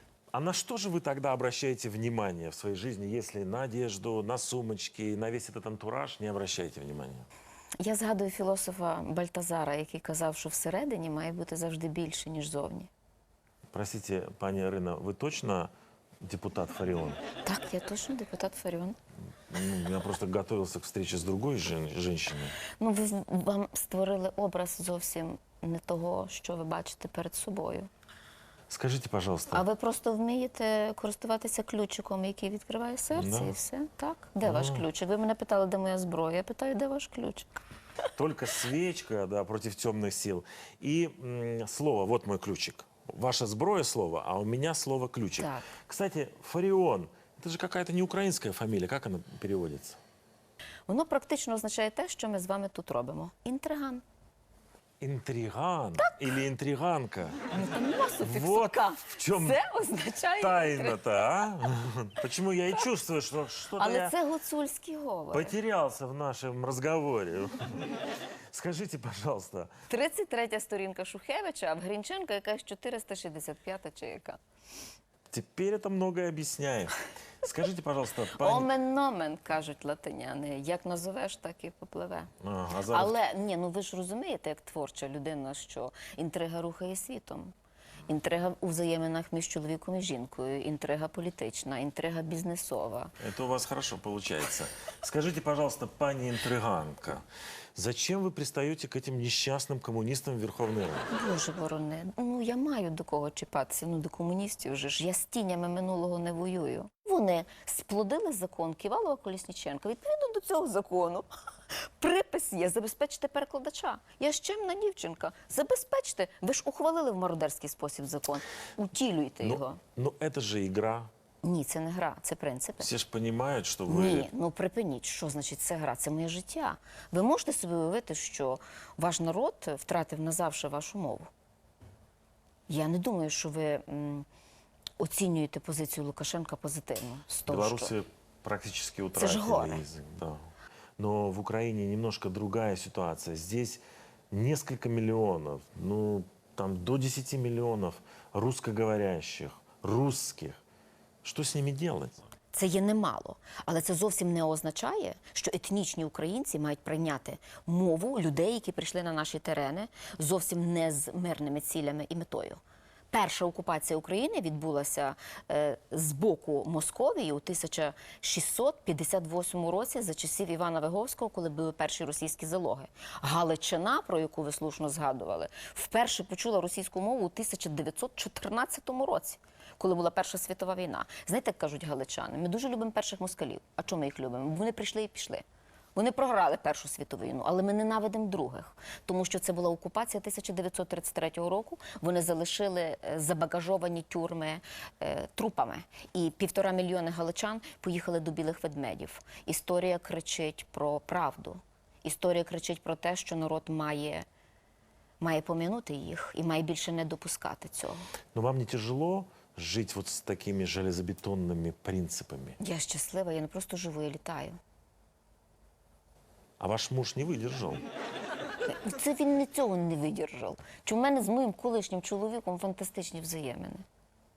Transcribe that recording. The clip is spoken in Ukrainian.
а на что же вы тогда обращаете внимание в своей жизни, если на одежду, на сумочки, на весь этот антураж не обращаете внимания? Я згадую філософа Бальтазара, який казав, що всередині має бути завжди більше, ніж зовні. Простите, пані Ірина, ви точно депутат Фаріон? Так, я точно депутат Фаріон. Ну, я просто готовился к встрече с другой жен- женщиной. Ну, ви вам створили образ зовсім не того, що ви бачите перед собою. Скажите, пожалуйста, А ви просто вмієте користуватися ключиком, який відкриває серце, Да. і все? Так? Де ваш ключик? Ви мене питали, де моя зброя. Я питаю, де ваш ключик? только свечка, да, против темных сил. И м, слово, вот мой ключик. Ваше сброя слово, а у меня слово ключик. Так. Кстати, Фарион, это же какая-то не украинская фамилия, как она переводится? Воно практично означає те, що ми з вами тут робимо. Інтриган. Интриган или интриганка. Там Вот в чому Це означає Тайна-то, а? Почему я и чувствую, что что-то Але я це гуцульський говор. потерялся в нашем разговоре. Скажите, пожалуйста, 33 сторінка Шухевича, а в Грінченка якась 465 чи яка. Теперь это многое объясняет. Скажите, пожалуйста, пані... Омен номен кажуть латиняни. Як називеш, так і попливе. Ага, зараз... Але ні, ну ви ж розумієте, як творча людина, що інтрига рухає світом. Інтрига у взаєминах між чоловіком і жінкою, інтрига політична, інтрига бізнесова. Это у вас хорошо виходить. Скажіть, пожалуйста, пані інтриганка. Зачем ви пристаєте к этим нещасним комуністам в Верховній Боже вороне, ну я маю до кого чіпатися. Ну до комуністів вже ж я з тінями минулого не воюю. Вони сплодили закон Ківалова Колісніченка. Відповідно до цього закону припис є забезпечити перекладача. Я ж чимна дівчинка. Забезпечте. Ви ж ухвалили в мародерський спосіб закон. Утілюйте ну, його. Ну це ж ігра. Ні, це не гра, це принципи. Всі ж розуміють, що ви... Ні, ну припиніть, що значить це гра, це моє життя. Ви можете собі уявити, що ваш народ втратив назавжди вашу мову? Я не думаю, що ви оцінюєте позицію Лукашенка позитивно. Білоруси практично втратили. Це ж горе. Но в Украине немножко другая ситуация. Здесь несколько миллионов, ну там до 10 миллионов русскоговорящих, русских. Что с ними делать? Це є немало, але це зовсім не означає, що етнічні українці мають прийняти мову людей, які прийшли на наші терени, зовсім не з мирними цілями і метою. Перша окупація України відбулася е, з боку Московії у 1658 році за часів Івана Виговського, коли були перші російські залоги. Галичина, про яку ви слушно згадували, вперше почула російську мову у 1914 році коли була Перша світова війна. Знаєте, як кажуть галичани, ми дуже любимо перших москалів. А чому ми їх любимо? Вони прийшли і пішли. Вони програли Першу світову війну, але ми ненавидимо других, тому що це була окупація 1933 року. Вони залишили е, забагажовані тюрми е, трупами, і півтора мільйони галичан поїхали до білих ведмедів. Історія кричить про правду. Історія кричить про те, що народ має, має пом'янути їх і має більше не допускати цього. Но вам не тяжело жить вот с такими железобетонными принципами? Я щаслива, я не просто живу, я літаю. А ваш муж не выдержал? Це він не цього не видержав. Чи в мене з моїм колишнім чоловіком фантастичні взаємини?